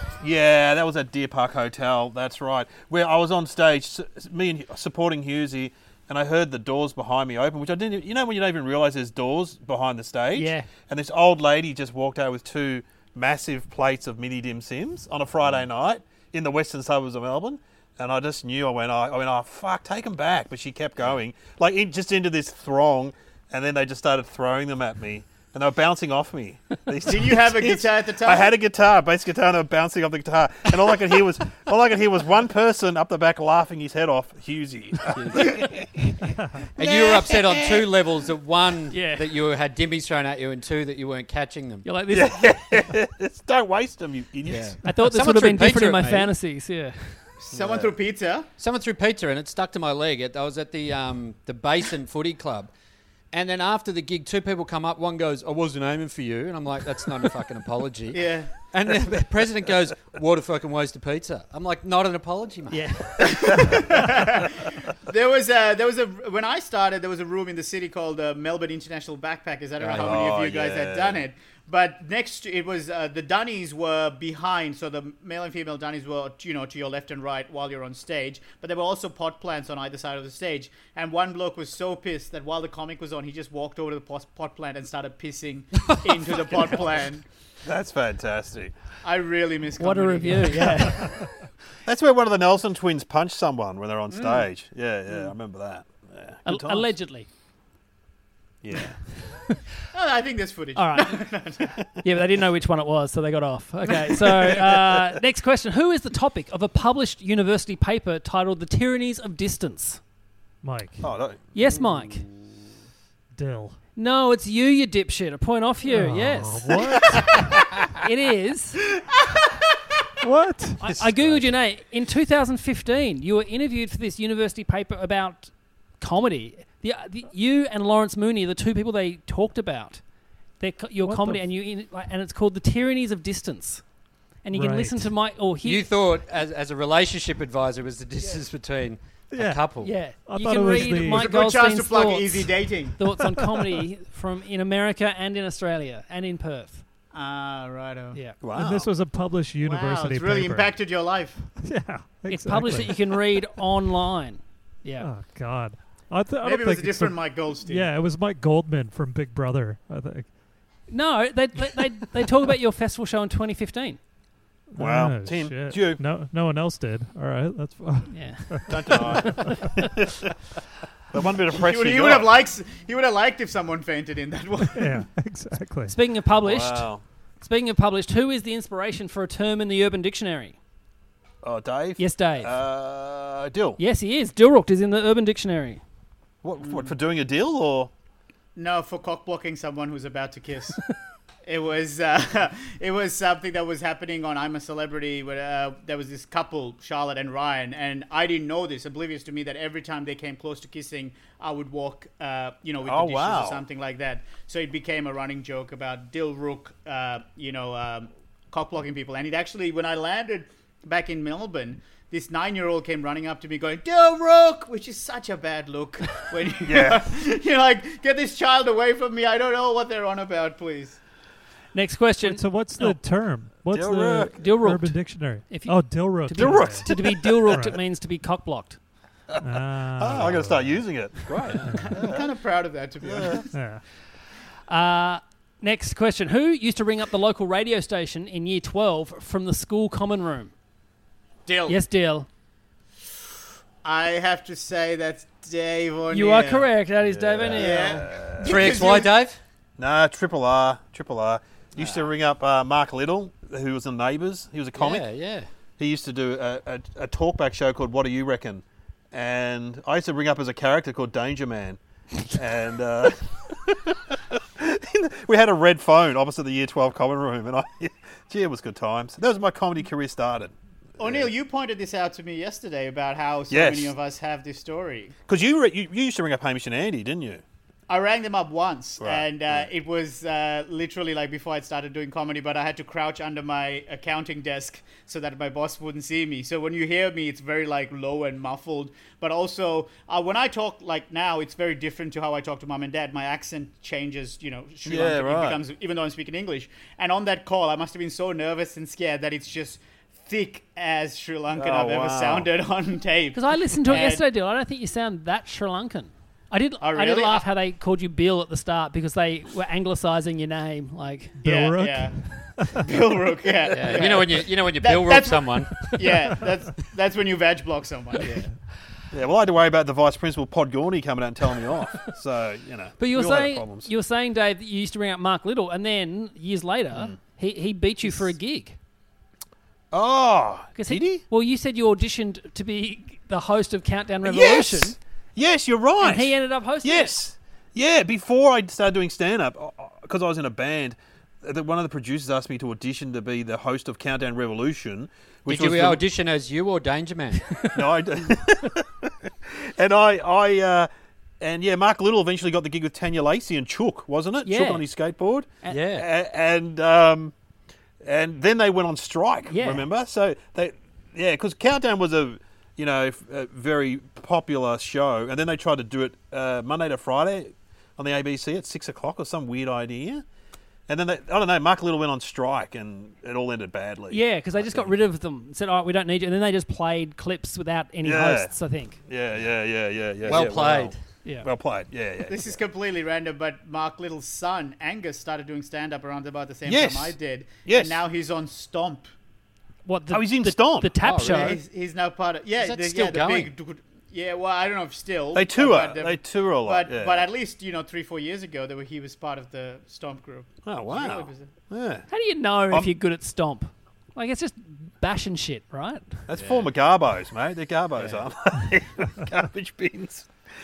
Yeah, that was at Deer Park Hotel. That's right. Where I was on stage, s- s- me and supporting Hughesy, and I heard the doors behind me open, which I didn't. e, You know when you don't even realise there's doors behind the stage. Yeah. And this old lady just walked out with two massive plates of mini dim sims on a Mm. Friday night in the western suburbs of Melbourne. And I just knew I went, I I went, oh fuck, take them back. But she kept going, like in, just into this throng, and then they just started throwing them at me. and they were bouncing off me. These Did you have a kids. guitar at the time? I had a guitar, a bass guitar, and they were bouncing off the guitar, and all I could hear was all I could hear was one person up the back laughing his head off, Husey. And you were upset on two levels. At one, Yeah. that you had dimmies thrown at you, and two, that you weren't catching them. You're like this. It's- Don't waste them, you idiots. I thought this would Someone have threw been different pizza in my at me. fantasies. Yeah. Someone threw pizza. Someone threw pizza and it stuck to my leg. It- I was at the um, the Basin Footy Club, and then after the gig, two people come up. One goes, "I wasn't aiming for you," and I'm like, "That's not a fucking apology." Yeah. And then the president goes, "What a fucking waste of pizza." I'm like, "Not an apology, mate." Yeah. There was a there was a when I started there was a room in the city called uh, Melbourne International Backpackers. I don't know how many of Oh, you guys yeah. had done it, but next to, it was uh, the dunnies were behind, so the male and female dunnies were you know to your left and right while you're on stage. But there were also pot plants on either side of the stage, and one bloke was so pissed that while the comic was on, he just walked over to the pot, pot plant and started pissing Oh, into the pot plant. That's fantastic. I really miss What a comedy. review. Yeah. That's where one of the Nelson twins punched someone when they're on stage. Yeah, yeah, I remember that. Yeah. Good Al- times. allegedly. Yeah. Oh, I think there's footage. All right. Yeah, but they didn't know which one it was, so they got off. Okay, so uh, next question: Who is the topic of a published university paper titled "The Tyrannies of Distance"? Mike Oh, no. Yes, Mike. Hmm. Dill. No, it's you, you dipshit. A point off you. Oh, yes, What? it is. what? I, I googled your name. In 2015, you were interviewed for this university paper about comedy. The, uh, the you and Lawrence Mooney are the two people they talked about. Their, co- your What the comedy, f- and you, in, like, and it's called "The Tyrannies of Distance." And you can Right. listen to my or hear. You thought, as, as a relationship advisor, was the distance between Yeah. a couple. Yeah, I you thought can it was read the- Mike It's a good chance to Goldstein's plug thoughts, easy dating. thoughts on comedy from in America and in Australia and in Perth. Ah, righto. Yeah, Wow. And this was a published university wow, it's really paper. impacted your life. Yeah, exactly. it's published that you can read online. Yeah, Oh God, I, th- I don't Maybe it was think a it's different a- Mike Goldstein. Yeah, it was Mike Goldman from Big Brother. I think. no, they they, they they talk about your festival show in 2015. Wow. Oh, Tim, shit. it's you. No, no one else did. All right, that's fine. Yeah, Don't Oh, deny. it. the one bit of press He would, you he would got. have liked. He would have liked if someone fainted in that one. yeah, exactly. speaking of published, Wow. speaking of published, who is the inspiration for a term in the Urban Dictionary? Oh, Dave. Yes, Dave. Uh, deal. yes, he is. Dilrooked is in the Urban Dictionary. What, what for doing a deal or? No, for cock blocking someone who's about to kiss. it was. Uh, it was something that was happening on I'm a Celebrity. Where uh, there was this couple, Charlotte and Ryan, and I didn't know this. Oblivious to me that every time they came close to kissing, I would walk. Uh, you know, with Oh, the dishes wow. or something like that. So it became a running joke about Dill Rook. Uh, you know. Um, cock blocking people and it actually when i landed back in melbourne this nine-year-old came running up to me going Dill Rook, which is such a bad look when you Yeah. You're like, get this child away from me. I don't know what they're on about, please. Next question. So what's the term? What's Dilrook. the Dilrooked. Urban Dictionary? If you- oh, Dilrooked. to be, Dilrooked. to be Dilrooked, it Alright. means to be cock blocked. Oh, Ah, I'm going to start using it. Right. I'm kind of proud of that, to be honest. yeah. Uh, next question. Who used to ring up the local radio station in year 12 from the school common room? Dill. Yes, Dale. I have to say that's Dave O'Neill. You are correct. That is Dave O'Neill. Yeah. Three X Y, Dave. Nah, Triple R, Triple R. Used Ah. to ring up uh, Mark Little, who was in Neighbours. He was a comic. Yeah, yeah. He used to do a, a, a talkback show called What Do You Reckon? And I used to ring up as a character called Danger Man. and uh, we had a red phone opposite the Year 12 common room. And I, gee, it was good times. That was my comedy career started. O'Neill, you pointed this out to me yesterday about how so Yes. many of us have this story. Because you, re- you, you used to ring up Hamish and Andy, didn't you? I rang them up once, Right, and uh, it was uh, literally like before I started doing comedy. But I had to crouch under my accounting desk so that my boss wouldn't see me. So when you hear me, it's very like low and muffled. But also, uh, when I talk like now, it's very different to how I talk to mom and dad. My accent changes. You know, Sri Yeah, Lankan, it right. becomes even though I'm speaking English. And on that call, I must have been so nervous and scared that it's just thick as Sri Lankan Oh, I've ever wow. sounded on tape. Because I listened to it And- Oh, yesterday, Dale. I don't think you sound that Sri Lankan. I did. I did really? laugh I- how they called you Bill at the start because they were anglicising your name. Like, yeah, Dilrook. yeah. Bill Rook, yeah. You know when you you know when you That- bill rob that's- someone. yeah, that's that's when you veg block someone. Yeah. Yeah, well, I had to worry about the vice principal Podgorny coming out and telling me off. So you know, But you were we all had our saying problems. you were saying, Dave, that you used to ring up Mark Little, and then years later, Hmm. he, he beat you for a gig. oh, 'Cause did he? Well, you said you auditioned to be the host of Countdown Revolution, Yes, yes, you're right. and he ended up hosting. it. Yes. Yeah, before I started doing stand up, because I was in a band, uh, the- one of the producers asked me to audition to be the host of Countdown Revolution. Which Did you was the- audition as you or Danger Man? No, I d- and I, I, uh, and yeah, Mark Little eventually got the gig with Tanya Lacey and Chook, wasn't it? Chook Yeah. on his skateboard. yeah. A- and um, and then they went on strike. Yeah. Remember? So they, yeah, because Countdown was a you know f- a very popular show, and then they tried to do it uh, Monday to Friday on the ABC at six o'clock or some weird idea. And then they, I don't know. Mark Little went on strike, and it all ended badly. Yeah, because they just got rid of them. Said, "All right, we don't need you," and then they just played clips without any Yeah. hosts. I think. Yeah, yeah, yeah, yeah, yeah. Well yeah, played. Yeah. Well played. Yeah, yeah. This is completely random, but Mark Little's son Angus started doing stand up around about the same Yes. time I did. Yes. And now he's on Stomp. What? The, Oh, he's in the, Stomp. The tap Oh, really? show. Yeah, he's, he's now part of yeah. that the, still yeah, the going? Big, yeah, well, I don't know if still They tour. but, They tour a lot, But yeah. but at least you know three four years ago they were, he was part of the Stomp group. Oh It's wow. really bizarre. Yeah, How do you know if I'm- you're good at stomp? Like it's just bashing shit, right? that's former Garbos, mate. They're Garbos, aren't they? Garbage bins.